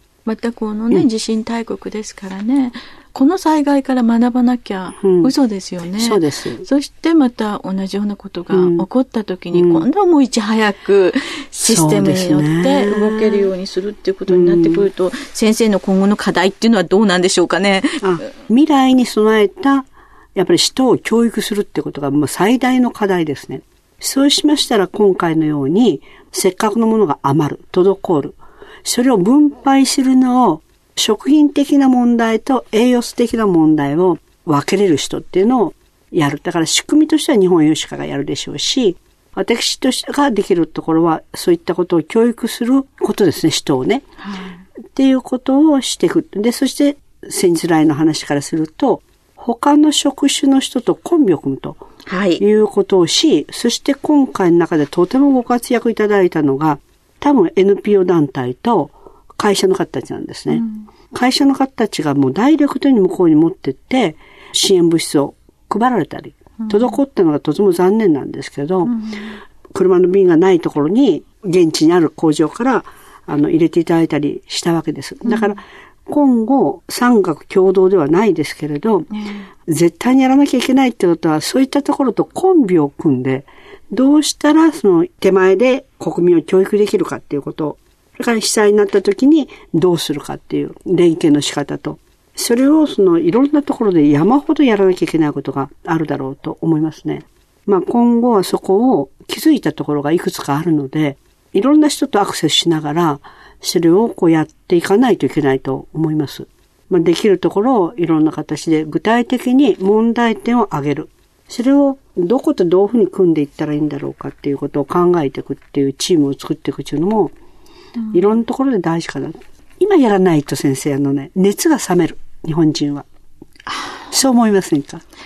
またこのね、うん、地震大国ですからね、この災害から学ばなきゃ嘘ですよね。うん、そうです。そしてまた同じようなことが起こった時に、今度はもういち早くシステムによって動けるようにするっていうことになってくると、先生の今後の課題っていうのはどうなんでしょうかね。未来に備えた、やっぱり人を教育するってことがもう最大の課題ですね。そうしましたら今回のように、せっかくのものが余る、滞る。それを分配するのを食品的な問題と栄養素的な問題を分けれる人っていうのをやる。だから仕組みとしては日本栄養士課がやるでしょうし、私としてができるところはそういったことを教育することですね、人をね。はい、っていうことをしていく。で、そして先日来の話からすると、他の職種の人とコンビを組むと。はい。いうことをし、そして今回の中でとてもご活躍いただいたのが、多分 NPO 団体と会社の方たちなんですね。うん、会社の方たちがもうダイレクトに向こうに持ってって、支援物資を配られたり、滞ったのがとても残念なんですけど、うん、車の便がないところに現地にある工場からあの入れていただいたりしたわけです。だから、今後、産学共同ではないですけれど、絶対にやらなきゃいけないってことは、そういったところとコンビを組んで、どうしたらその手前で国民を教育できるかっていうことそれから被災になった時にどうするかっていう連携の仕方と、それをそのいろんなところで山ほどやらなきゃいけないことがあるだろうと思いますね。まあ今後はそこを気づいたところがいくつかあるので、いろんな人とアクセスしながら、それをこうやっていかないといけないと思います。まあ、できるところをいろんな形で具体的に問題点を挙げる。それをどことどういうふうに組んでいったらいいんだろうかっていうことを考えていくっていうチームを作っていくっていうのも、いろんなところで大事かな。今やらないと先生、あのね、熱が冷める。日本人は。そう思いませんか？